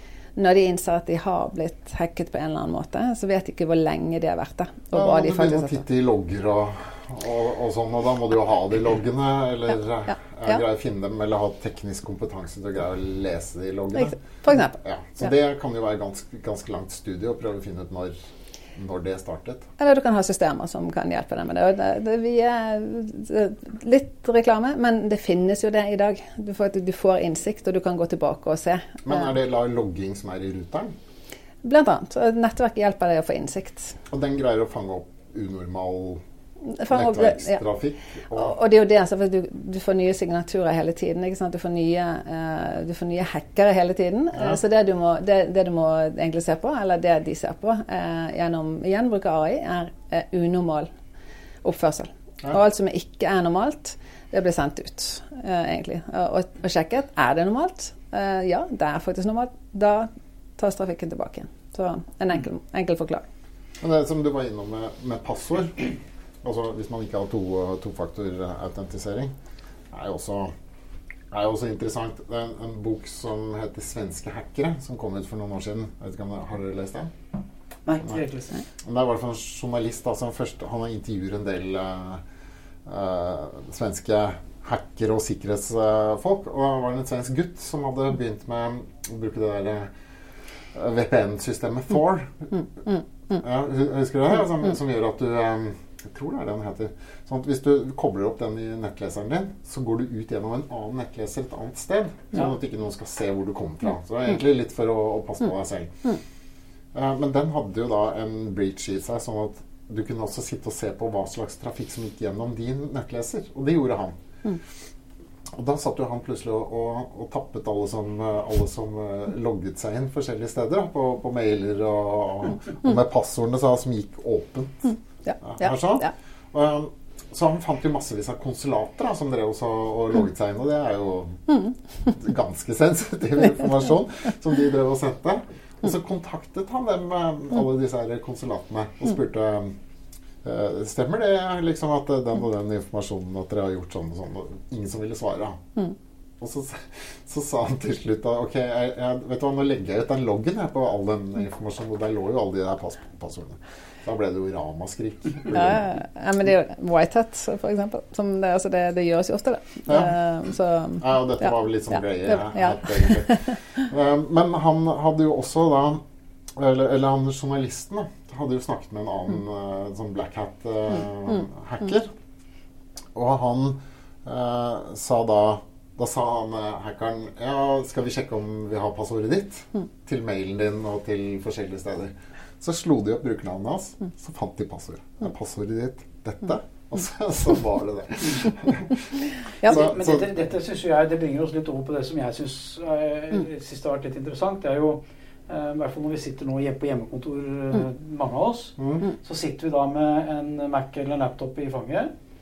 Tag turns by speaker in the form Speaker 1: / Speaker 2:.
Speaker 1: Når de innser at de har blitt hacket på en eller annen måte, så vet de ikke hvor lenge de har vært der. Og
Speaker 2: Ja,
Speaker 1: hva
Speaker 2: må
Speaker 1: de faktisk har
Speaker 2: logger og, og, sånn, og da må du jo ha de loggene, eller
Speaker 1: Ja, ja, ja.
Speaker 2: greie å finne dem, eller ha teknisk kompetanse til å greie å lese de loggene.
Speaker 1: For eksempel.
Speaker 2: Ja, så det kan jo være ganske, ganske langt studie å prøve å finne ut når, når det startet.
Speaker 1: Eller du kan ha systemer som kan hjelpe deg med det. Det, det vi er litt reklame, men det finnes jo det i dag. Du får, du får innsikt, og du kan gå tilbake og se.
Speaker 2: Men er det logging som er i ruteren?
Speaker 1: Blant annet. Nettverket hjelper deg å få innsikt.
Speaker 2: Og den greier å fange opp unormal
Speaker 1: Ja.
Speaker 2: nettverkstrafikk?
Speaker 1: Og,
Speaker 2: Og,
Speaker 1: og det er jo det, altså, du, du får nye signaturer hele tiden. Du får nye, uh, du får nye hackere hele tiden.
Speaker 2: Ja.
Speaker 1: Uh, så det du, må, det, det du må egentlig se på, eller det de ser på uh, gjennom igjen av AI, er unormal oppførsel.
Speaker 2: Ja.
Speaker 1: Og alt som ikke er normalt, det blir sendt ut, egentlig. Og, og, sjekket er det normalt. Ja, det er faktisk normalt. Da tas trafikken tilbake igjen. Så en enkel, enkel forklaring.
Speaker 2: men det som du var innom med, med passord, altså hvis man ikke har to, tofaktorautentisering, er jo også er også interessant. Det er en, en bok som heter 'Svenske hackere', som kom ut for noen år siden. Jeg vet ikke om det, Har dere lest den?
Speaker 3: Nei, ikke.
Speaker 2: Men Det er i hvert fall en journalist da, som først, han har intervjuer en del uh, uh, svenske hackere og sikkerhetsfolk. Og det var en svensk gutt som hadde begynt med å bruke det der eh, VPN-systemet Thor. Ja, husker du det? Som, som gjør at du eh, Jeg tror det er det den heter. Sånn at Hvis du kobler opp den i nettleseren din, så går du ut gjennom en annen nettleser et annet sted. Sånn
Speaker 1: Ja.
Speaker 2: at ikke noen skal se hvor du kommer fra. Så det er egentlig litt for å, å passe på deg selv. Eh, Men den hadde jo da en breach i seg, sånn at du kunne også sitte og se på hva slags trafikk som gikk gjennom din nettleser. Og det gjorde han. Og da satt jo han plutselig og, og, og tappet alle som, alle som eh, logget seg inn forskjellige steder. På, på mailer og, og med passordene så, som gikk åpent.
Speaker 1: Ja,
Speaker 2: Ja, sånn? Og, så han fant jo massevis av konsulater da, som drev også og logget seg inn. Og det er jo ganske sensitiv informasjon som de drev og sendte. Og så kontaktet han dem, eh, alle disse her konsulatene, og spurte eh, Stemmer det liksom at den og den informasjonen at dere har gjort sånn og sånn? Og ingen som ville svare. Og så, så sa han til slutt da OK, jeg, jeg, vet du hva, nå legger jeg ut den loggen her på all den informasjonen. Og der lå jo alle de der pass passordene. Da ble det jo ramaskrik.
Speaker 1: Ja, ja, men det er jo white hat, for eksempel. Som det, altså det, det gjøres jo ofte, det.
Speaker 2: Ja.
Speaker 1: Eh, Så
Speaker 2: Ja, og dette var vel litt sånn greie hat, egentlig. Eh, Men han hadde jo også da Eller, eller han journalisten da, hadde jo snakket med en annen
Speaker 1: Mm.
Speaker 2: eh, sånn black hat-hacker. Og han uh, sa da Da sa han hackeren Ja, skal vi sjekke om vi har passordet ditt til mailen din og til forskjellige steder. Så slo de opp brukernavnet hans, så fant de passord. Det er passordet ditt dette. Og så, så var det det.
Speaker 1: Ja.
Speaker 2: Så-
Speaker 3: Men dette, dette synes jeg det bringer oss litt over på det som jeg syns eh, synes har vært litt interessant. Det er jo eh, i hvert fall når vi sitter nå på hjemmekontor, eh, mange av oss,
Speaker 2: Mm.
Speaker 3: så sitter vi da med en Mac eller en laptop i fanget.